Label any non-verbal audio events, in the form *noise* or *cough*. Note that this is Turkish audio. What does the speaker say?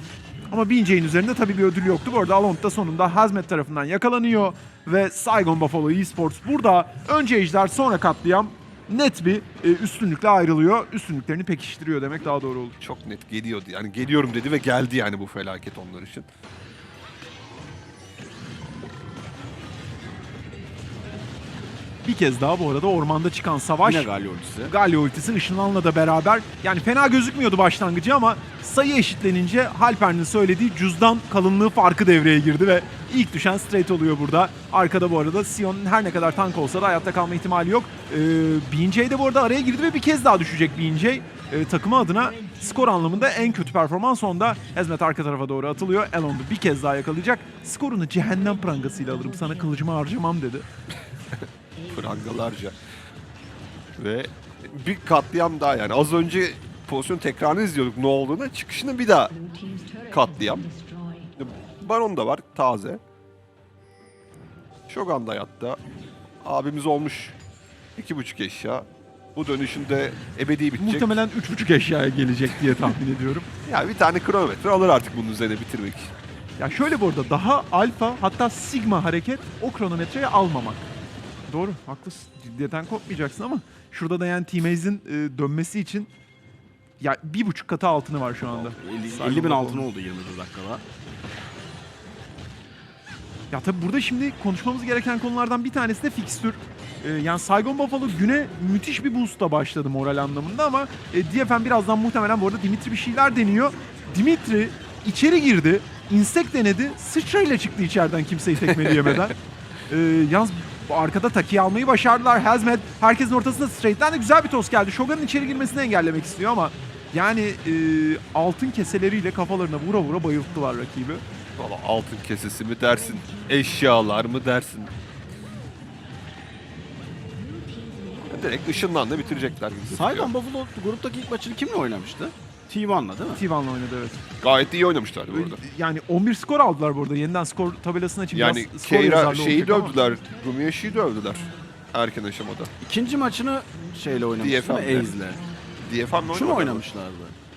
Ama Bince'nin üzerinde tabii bir ödül yoktu. Bu arada Alont da sonunda Hazmet tarafından yakalanıyor. Ve Saigon Buffalo Esports burada önce Ejder sonra katliam net bir e, üstünlükle ayrılıyor. Üstünlüklerini pekiştiriyor demek daha doğru olur. Çok net geliyordu. Yani geliyorum dedi ve geldi yani bu felaket onlar için. Bir kez daha bu arada ormanda çıkan savaş. Yine Galio ultisi. Galio ultisi Işınlan'la da beraber yani fena gözükmüyordu başlangıcı ama sayı eşitlenince Halper'in söylediği cüzdan kalınlığı farkı devreye girdi ve ilk düşen straight oluyor burada. Arkada bu arada Sion'un her ne kadar tank olsa da hayatta kalma ihtimali yok. Ee, BNJ de bu arada araya girdi ve bir kez daha düşecek BNJ. Ee, takımı adına skor anlamında en kötü performans onda. Hezmet arka tarafa doğru atılıyor. Elon'u bir kez daha yakalayacak. Skorunu cehennem prangasıyla alırım sana kılıcımı harcamam dedi. *laughs* Prangalarca. Ve bir katliam daha yani. Az önce pozisyon tekrarını izliyorduk ne olduğunu. Çıkışını bir daha katliam. Baron da var taze. Shogun da hayatta. Abimiz olmuş. iki buçuk eşya. Bu dönüşünde ebedi bitecek. Muhtemelen 3.5 eşyaya gelecek diye tahmin ediyorum. *laughs* Yani bir tane kronometre alır artık bunun üzerine bitirmek. Ya şöyle bu arada daha alfa hatta sigma hareket o kronometreyi almamak. Doğru haklısın. Ciddiyetten kopmayacaksın ama şurada da yani T-Maze'in e, dönmesi için ya bir buçuk katı altını var şu anda. 50, Saigon 50 bin Buffalo. altın oldu 21 dakikada. Ya tabii burada şimdi konuşmamız gereken konulardan bir tanesi de fikstür. Ee, yani Saigon Buffalo güne müthiş bir boostla başladı moral anlamında ama e, DFM birazdan muhtemelen bu arada Dimitri bir şeyler deniyor. Dimitri içeri girdi, insek denedi, sıçrayla çıktı içeriden kimseyi tekmeleyemeden. ee, *laughs* yalnız bu arkada takiyi almayı başardılar. Hazmet herkesin ortasında straight'ten de güzel bir toz geldi. Shogun'un içeri girmesini engellemek istiyor ama yani e, altın keseleriyle kafalarına vura vura bayılttılar rakibi. Valla altın kesesi mi dersin, eşyalar mı dersin? Direkt ışınlanla bitirecekler gibi gözüküyor. Saigon Buffalo gruptaki ilk maçını kimle oynamıştı? T1'la değil mi? T1'la oynadı evet. Gayet iyi oynamışlardı burada. Yani 11 skor aldılar burada. Yeniden skor tabelasına için Yani biraz skor Keira yazarlı şeyi olacak ama. dövdüler, Gumiyeşi'yi dövdüler erken aşamada. İkinci maçını şeyle oynamıştı DFM 'le. değil mi? DFM'le Şunu oynadılar. oynamışlardı.